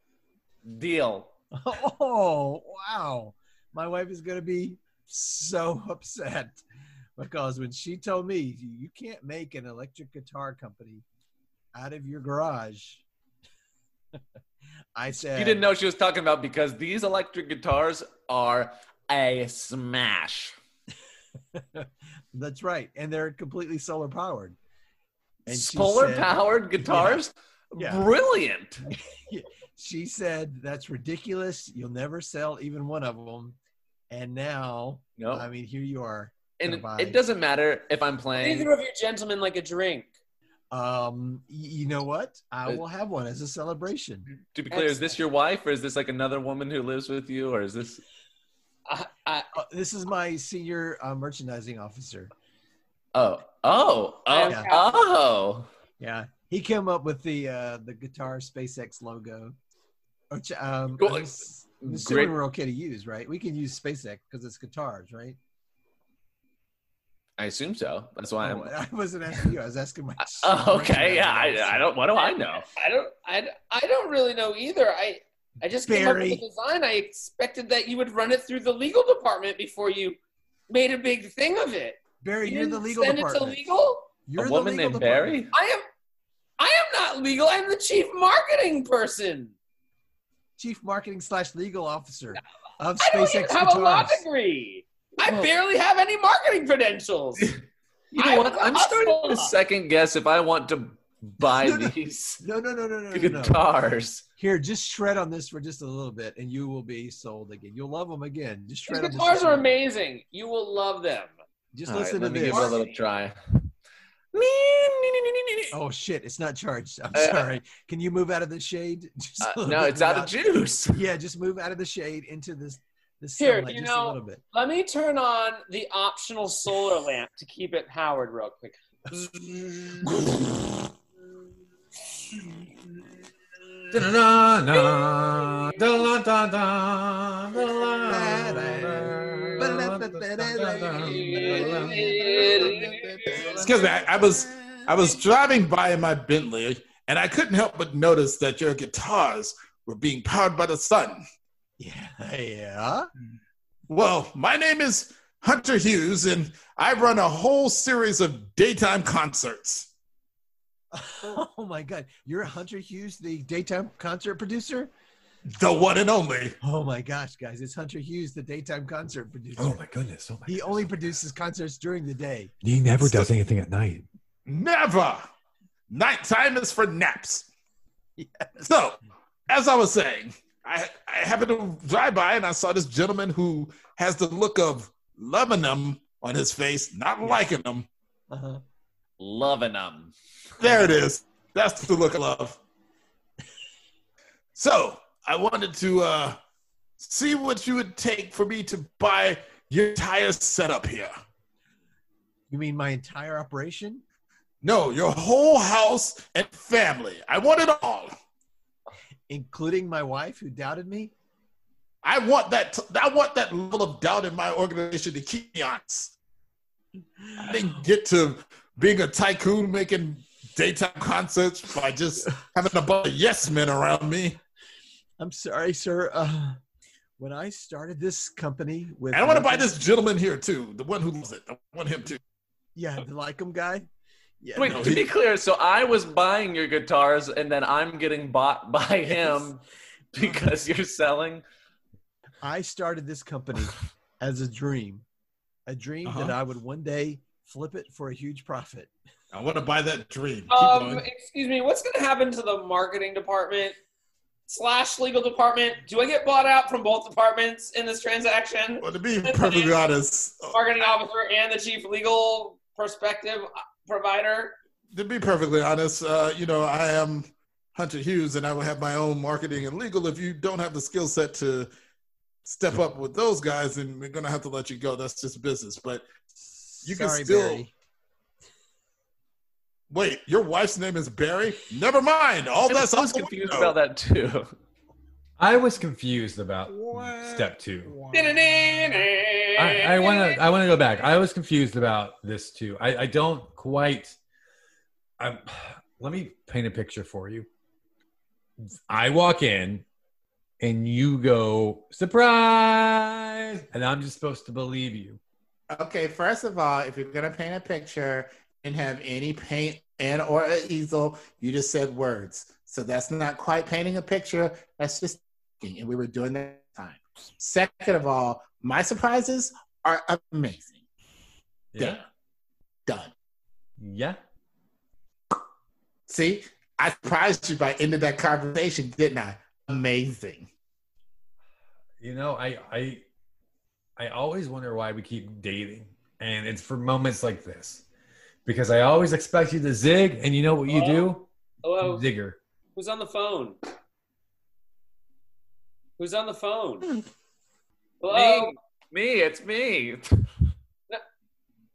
deal. Oh wow! My wife is gonna be so upset because when she told me you can't make an electric guitar company out of your garage, I said You didn't know she was talking about because these electric guitars are a smash. That's right, and they're completely solar powered. And she Solar said- powered guitars? Yeah. Brilliant. she said that's ridiculous. You'll never sell even one of them. And now, No. I mean, here you are. and gonna buy- it doesn't matter if I'm playing. Neither of you gentlemen like a drink. Um, y- you know what? I Uh, will have one as a celebration. To be clear, is this your wife or is this like another woman who lives with you or is this I, I, Uh, this is my senior uh, merchandising officer. Oh, oh, oh, Yeah. oh. Yeah, he came up with the uh, the guitar SpaceX logo. Which, um, Go- I'm s- I'm assuming Great. we're okay to use, right? We can use SpaceX because it's guitars, right? I assume so. That's why I'm Oh, I wasn't asking you. I was asking my. Oh, okay, merchandising yeah. I, I officer. don't what do I know? I don't. I, I don't really know either. I I just came up Barry. with the design. I expected that you would run it through the legal department before you made a big thing of it. Barry, You you are the didn't legal send department. it to legal. You're a the woman legal named department. Barry? I am. I am not legal. I'm the chief marketing person. Chief Marketing slash Legal Officer of I don't even SpaceX have a law Guitars. degree. I Well- barely have any marketing credentials. You know I'm what? I'm starting to awesome. second guess if I want to buy No, no. these No, no, no, no, no, no, no. guitars. Here, just shred on this for just a little bit, and you will be sold again. You'll love them again. Just These shred. on this guitars just a are little bit. amazing. You will love them. Just All right, listen let to me this. give it a little try. Oh shit! It's not charged. I'm Uh, sorry. Can you move out of the shade? Just a Uh, little no, bit it's out of without- juice. Yeah, just move out of the shade into this. This Here, sunlight you just know- a little bit. Let me turn on the optional solar lamp to keep it powered real quick. Da-da-da-da, da-da-da-da, da-da-da-da. Excuse me, I, I was I was driving by in my Bentley, and I couldn't help but notice that your guitars were being powered by the sun. Yeah, yeah. Well, my name is Hunter Hughes, and I run a whole series of daytime concerts. Oh my God! You're Hunter Hughes, the daytime concert producer. The one and only. Oh my gosh, guys! It's Hunter Hughes, the daytime concert producer. Oh my goodness! Oh my he goodness. only produces concerts during the day. He never does anything at night. Never. Nighttime is for naps. So, as I was saying, I, I happened to drive by and I saw this gentleman who has the look of loving them on his face, not liking them. Uh-huh. Loving them. There it is. That's the look of love. So I wanted to uh, see what you would take for me to buy your entire setup here. You mean my entire operation? No, your whole house and family. I want it all. including my wife who doubted me. I want that. I want that level of doubt in my organization to keep me honest. I didn't get to being a tycoon making daytime concerts by just having a bunch of yes men around me. I'm sorry, sir. Uh, when I started this company with, And I want to buy Lycum- this gentleman here too, the one who loves it. I want him too. Yeah, the Lycum guy. Yeah, Wait, no, to he- be clear, so I was buying your guitars and then I'm getting bought by him because you're selling. I started this company as a dream, a dream Uh-huh. that I would one day flip it for a huge profit. I want to buy that dream. Keep Um, going. excuse me, what's going to happen to the marketing department slash legal department? Do I get bought out from both departments in this transaction? Well, to be perfectly honest, uh, Marketing officer and the chief legal perspective uh, provider. to be perfectly honest, uh, you know, I am Hunter Hughes, and I will have my own marketing and legal. If you don't have the skill set to step up with those guys, then we're gonna have to let you go. That's just business. But You can sorry, still- Barry. wait, your wife's name is Barry. Never mind. All I that's was confused about that too. I was confused about step two. I I want to I want to go back. I was confused about this too. I, I don't quite. i let me paint a picture for you. I walk in, and you go surprise, and I'm just supposed to believe you. Okay, first of all, if you're gonna paint a picture and have any paint and or an easel, you just said words. So that's not quite painting a picture. That's just thinking, and we were doing that time. Second of all, my surprises are amazing. Done. Done. Yeah. See, I surprised you by end of that conversation, didn't I? Amazing. You know, I I I always wonder why we keep dating, and it's for moments like this, because I always expect you to zig, and you know what you do? Hello, Zigger. who's on the phone? Who's on the Hmm. phone? Hello. Me, me, it's me.